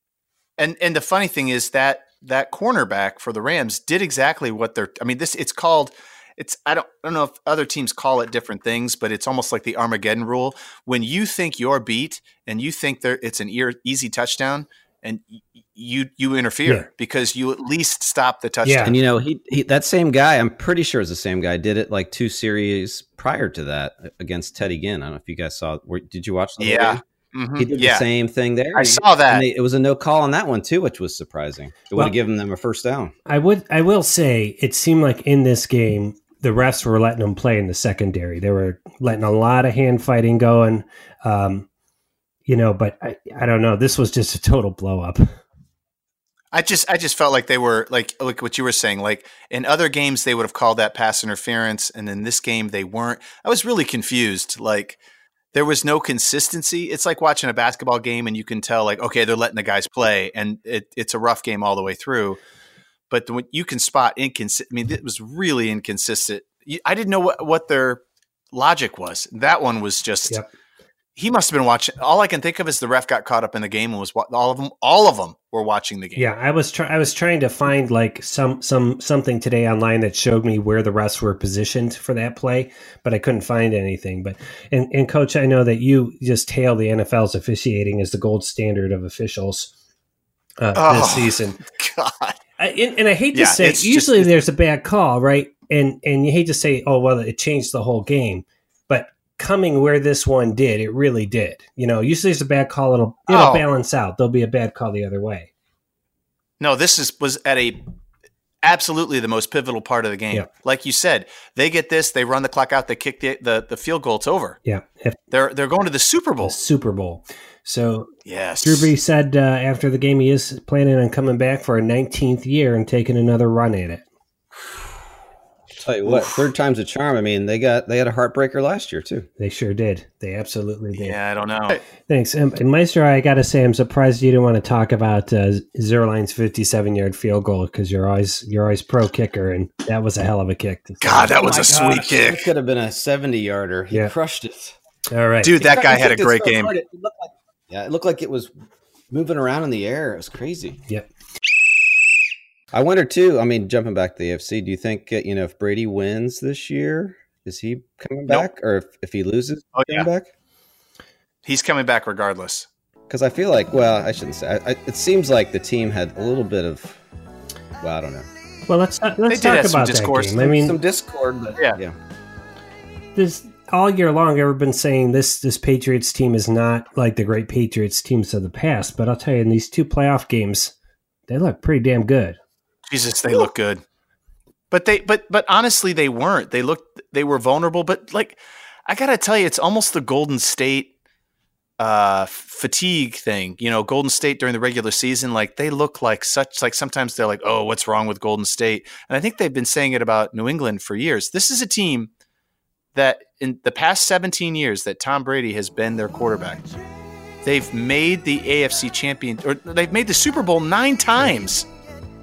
and and the funny thing is that that cornerback for the Rams did exactly what they're I mean, this it's called it's I don't I don't know if other teams call it different things, but it's almost like the Armageddon rule. When you think you're beat and you think there it's an ear, easy touchdown and y- you you interfere Yeah. because you at least stop the touchdown. And you know, he, he that same guy. I'm pretty sure it's the same guy. Did it like two series prior to that uh, against Teddy Ginn. I don't know if you guys saw. Where, did you watch? that Yeah. game? Mhm. he did yeah. the same thing there. I saw that. And they, it was a no call on that one too, which was surprising. It would Well- have given them a first down. I would I will say it seemed like in this game the refs were letting them play in the secondary. They were letting a lot of hand fighting going. Um, you know, but I, I don't know. This was just a total blow up. I just I just felt like they were like like what you were saying like in other games they would have called that pass interference and in this game they weren't. I was really confused like there was no consistency. It's like watching a basketball game and you can tell like okay they're letting the guys play and it, it's a rough game all the way through. But the, you can spot inconsistent. I mean it was really inconsistent. You- I didn't know what what their Logic was. That one was just. Yep. He must have been watching. All I can think of is the ref got caught up in the game and was wa- all of them. All of them were watching the game. Yeah, I was try- I was trying to find like some some something today online that showed me where the refs were positioned for that play, but I couldn't find anything. But and, and coach, I know that you just hail the NFL's officiating as the gold standard of officials uh, this Oh. season. God. I, and, and I hate Yeah, to say, it's just- usually there's a bad call, right? And and you hate to say, oh well, it changed the whole game, but coming where this one did, it really did. You know, usually there's a bad call, it'll it'll Oh. balance out. There'll be a bad call the other way. No, this is was at a absolutely the most pivotal part of the game. Yeah. Like you said, they get this, they run the clock out, they kick the the, the field goal. It's over. Yeah, if They're they're going to the Super the Bowl. Super Bowl. So Yes, Drew Brees said uh, after the game, he is planning on coming back for a 19th year and taking another run at it. Tell you what, third time's a charm. I mean, they got they had a heartbreaker last year too. They sure did. They absolutely did. Yeah, I don't know. Thanks. And, and Meister, I got to say, I'm surprised you didn't want to talk about uh, Zerline's 57 yard field goal because you're always you're always pro kicker, and that was a hell of a kick. God, that was My a sweet gosh, kick, That could have been a seventy-yarder. He Yeah. crushed it. All right, dude. That He guy kicked had a it so great game. hard, it looked like- yeah, it looked like it was moving around in the air. It was crazy. Yep. I wonder too. I mean, jumping back to the AFC, do you think uh, you know if Brady wins this year, is he coming Nope. back, or if, if he loses, Oh, coming back? He's coming back regardless. Because I feel like, well, I shouldn't say. I, I, it seems like the team had a little bit of, well, I don't know, Well, let's not, let's did talk have some about that discourse. game. I mean, some discord. But Yeah. yeah. this all year long I've been saying this this Patriots team is not like the great Patriots teams of the past, but I'll tell you in these two playoff games, they look pretty damn good. Jesus, they look good. But they but but honestly they weren't. They looked they were vulnerable, but like I got to tell you it's almost the Golden State uh fatigue thing. You know, Golden State during the regular season like they look like such like sometimes they're like, "Oh, what's wrong with Golden State?" And I think they've been saying it about New England for years. This is a team that in the past 17 years that Tom Brady has been their quarterback. They've made the AFC champion or they've made the Super Bowl 9 times